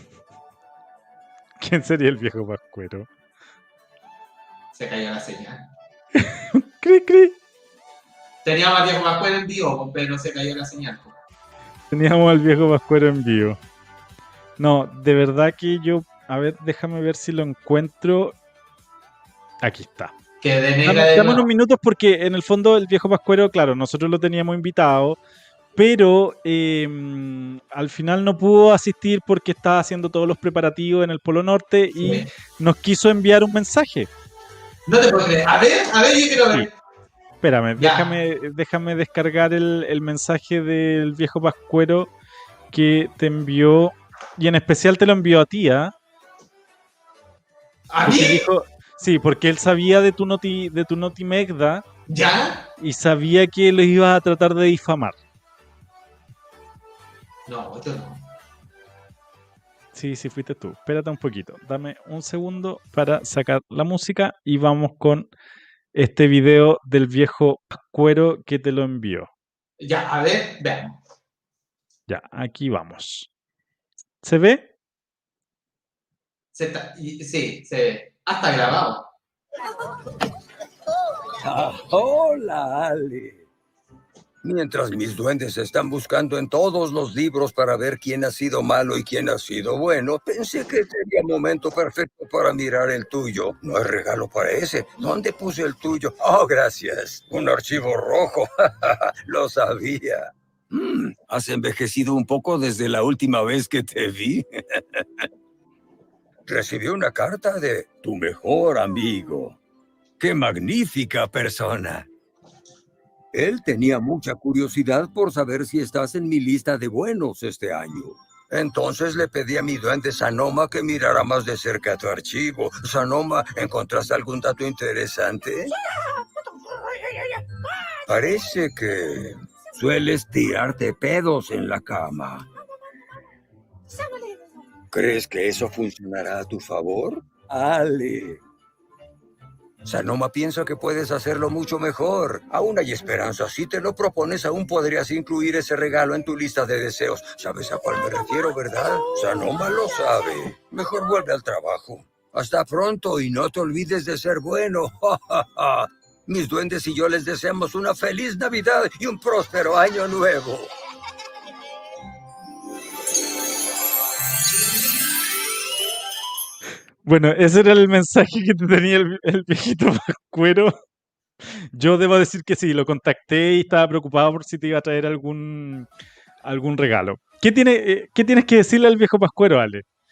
¿Quién sería el viejo pascuero? Se cayó la señal. Cri, cri. Teníamos al viejo Pascuero en vivo, pero se cayó la señal. Teníamos al viejo pascuero en vivo. No, de verdad que yo. A ver, déjame ver si lo encuentro. Aquí está. Que de Dame, unos minutos porque en el fondo el viejo Pascuero, claro, nosotros lo teníamos invitado, pero eh, al final no pudo asistir porque estaba haciendo todos los preparativos en el Polo Norte y Sí. nos quiso enviar un mensaje. No te puedo creer. A ver, a ver, yo quiero ver. Espérame, Ya. déjame, déjame descargar el, el mensaje del viejo Pascuero que te envió, y en especial te lo envió a ti, ¿ah? ¿A mí? Dijo, sí, porque él sabía de tu noti, de tu notimegda ¿Ya? y sabía que lo ibas a tratar de difamar. No, yo no. Sí, sí, fuiste tú. Espérate un poquito. Dame un segundo para sacar la música y vamos con este video del viejo Pascuero que te lo envió. Ya, a ver, veamos. Ya, aquí vamos. ¿Se ve? Se está- y- sí, se ve. Ah, está grabado. Ah, hola, Ale. Mientras mis duendes están buscando en todos los libros para ver quién ha sido malo y quién ha sido bueno, pensé que sería momento perfecto para mirar el tuyo. No hay regalo para ese. ¿Dónde puse el tuyo? Oh, gracias. Un archivo rojo. Lo sabía. Mm, has envejecido un poco desde la última vez que te vi. Recibí una carta de tu mejor amigo. ¡Qué magnífica persona! Él tenía mucha curiosidad por saber si estás en mi lista de buenos este año. Entonces le pedí a mi duende Sanoma que mirara más de cerca tu archivo. Sanoma, ¿encontraste algún dato interesante? Parece que sueles tirarte pedos en la cama. ¿Crees que eso funcionará a tu favor? Ale. Sanoma piensa que puedes hacerlo mucho mejor. Aún hay esperanza. Si te lo propones, aún podrías incluir ese regalo en tu lista de deseos. ¿Sabes a cuál me refiero, verdad? Sanoma lo sabe. Mejor vuelve al trabajo. Hasta pronto y no te olvides de ser bueno. Mis duendes y yo les deseamos una feliz Navidad y un próspero año nuevo. Bueno, ese era el mensaje que te tenía el, el viejito Pascuero Yo debo decir que sí, lo contacté y estaba preocupado por si te iba a traer algún, algún regalo. ¿Qué, tiene, eh, ¿Qué tienes que decirle al viejo Pascuero, Ale?